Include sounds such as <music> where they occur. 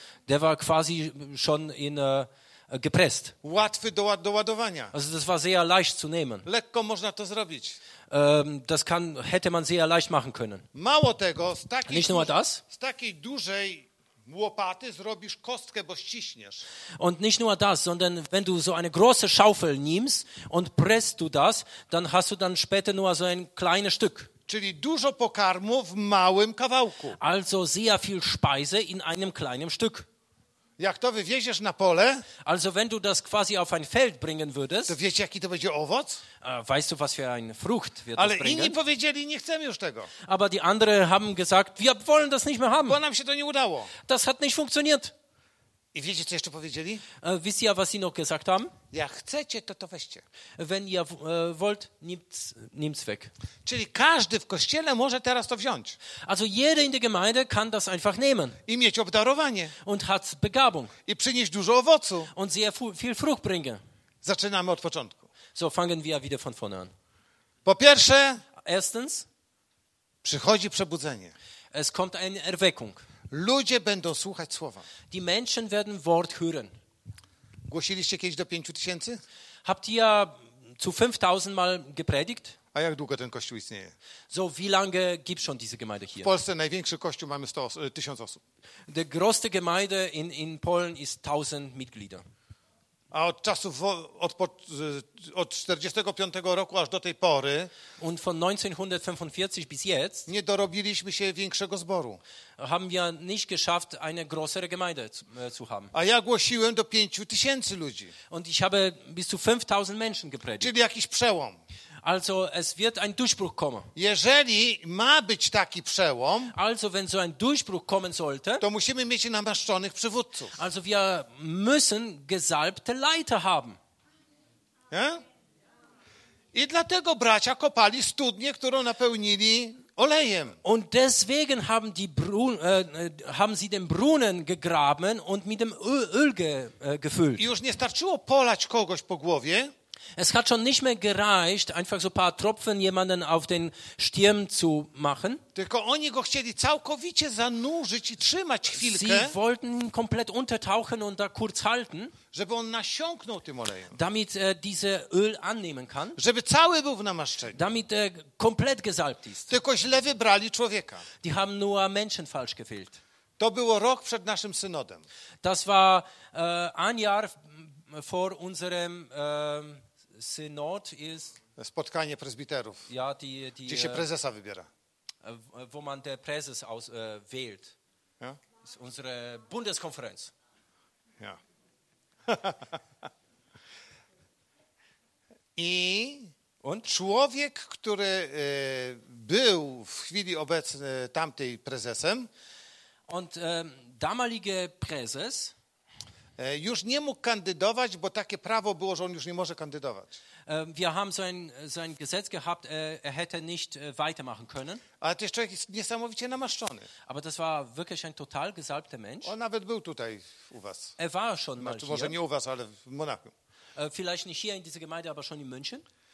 Der war quasi schon in, äh, gepresst. Łatwy do, ład- do ładowania. Also das war sehr leicht zu nehmen. Lekko można to zrobić. Ähm, das kann, hätte man sehr leicht machen können. Mało tego, z takiej, Nicht nur das. z takiej dużej łopaty zrobisz kostkę, bo ściśniesz. Und nicht nur das, sondern wenn du so eine große Schaufel nimmst und presst du das, dann hast du dann später nur so ein kleines Stück. Czyli dużo pokarmu w małym kawałku. Also sehr viel Speise in einem kleinen Stück. Jak to wywieziesz na pole, Also wenn du das quasi auf ein Feld bringen würdest, to wiecie, jaki to będzie owoc? äh, weißt du, was für eine Frucht wird Ale das inni bringen? powiedzieli, nie chcemy już tego, Aber die anderen haben gesagt, wir wollen das nicht mehr haben. bo nam się to nie udało. Das hat nicht funktioniert. I wiecie, co jeszcze powiedzieli? Äh, wisst ihr, was sie noch gesagt haben? Jak chcecie, to to weźcie. Wenn ihr äh, wollt, nimmt's, nimmt's weg. Czyli każdy w kościele może teraz to wziąć Also jeder in der Gemeinde kann das einfach nehmen i mieć obdarowanie und hat Begabung i przynieść dużo owocu. und sehr fu- viel Frucht bringen. Zaczynamy od początku. So fangen wir wieder von vorne an. Po pierwsze, Erstens, przychodzi przebudzenie. es kommt eine Erweckung. Ludzie będą słuchać słowa. Die Menschen werden Wort hören. Głosiliście kiedyś do pięciu tysięcy? Habt ihr zu 5000 Mal gepredigt? A jak długo ten kościół istnieje? So, wie lange gibt schon diese Gemeinde W hier? Polsce największy kościół mamy 100, os- y, 1000 osób. Die größte Gemeinde in, in Polen ist 1000 Mitglieder. A od czasów, wo- od, po- y, od 45 roku aż do tej pory Und von 1945 bis jetzt nie dorobiliśmy się większego zboru. haben wir nicht geschafft, eine größere Gemeinde zu, äh, zu haben. A ja głosiłem do 5 tysięcy ludzi, Und ich habe bis zu 5000 Menschen gepredigt. czyli jakiś przełom. Also es wird ein Durchbruch kommen. Jeżeli ma być taki przełom, Also wenn so ein Durchbruch kommen sollte, to musimy mieć namaszczonych przywódców. also wir müssen gesalbte Leiter haben. Nie? I dlatego bracia kopali studnię, którą napełnili olejem. Und deswegen haben, die Brun, äh, äh, haben sie den Brunnen gegraben und mit dem Öl, Öl ge, äh, I gefüllt. już nie starczyło polać kogoś po głowie, Es hat schon nicht mehr gereicht, einfach so ein paar Tropfen jemanden auf den Stirn zu machen. tylko oni go chcieli całkowicie zanurzyć i trzymać Sie chwilkę, wollten ihn komplett untertauchen und da kurz halten, żeby on nasiąknął tym olejem. damit er diese Öl annehmen kann, Żeby cały był w namaszczeniu. damit er komplett gesalbt ist. Tylko źle wybrali człowieka. Die haben nur Menschen falsch gefehlt. To było rok przed naszym synodem. Das war äh, ein Jahr m, vor unserem ähm, Synod ist Spotkanie prezbiterów, ja die, die gdzie się äh, prezesa wybiera. äh, wo man der Präses aus, äh, wählt. Ja? Das ist unsere Bundeskonferenz. Ja. <laughs> I Und człowiek, który e, był w chwili obecnej tamtej prezesem, und ähm, damalige Präses e, już nie mógł kandydować, bo takie prawo było, że on już nie może kandydować. Ähm, Wir haben so ein, so ein Gesetz gehabt, äh, er hätte nicht äh, weitermachen können. Ale ten człowiek jest niesamowicie namaszczony. Aber das war wirklich ein total gesalbter Mensch. On nawet był tutaj u was. Er war schon mal Znaczy, może hier, nie u was, ale w Monachium. äh, vielleicht nicht hier in dieser Gemeinde, aber schon in München.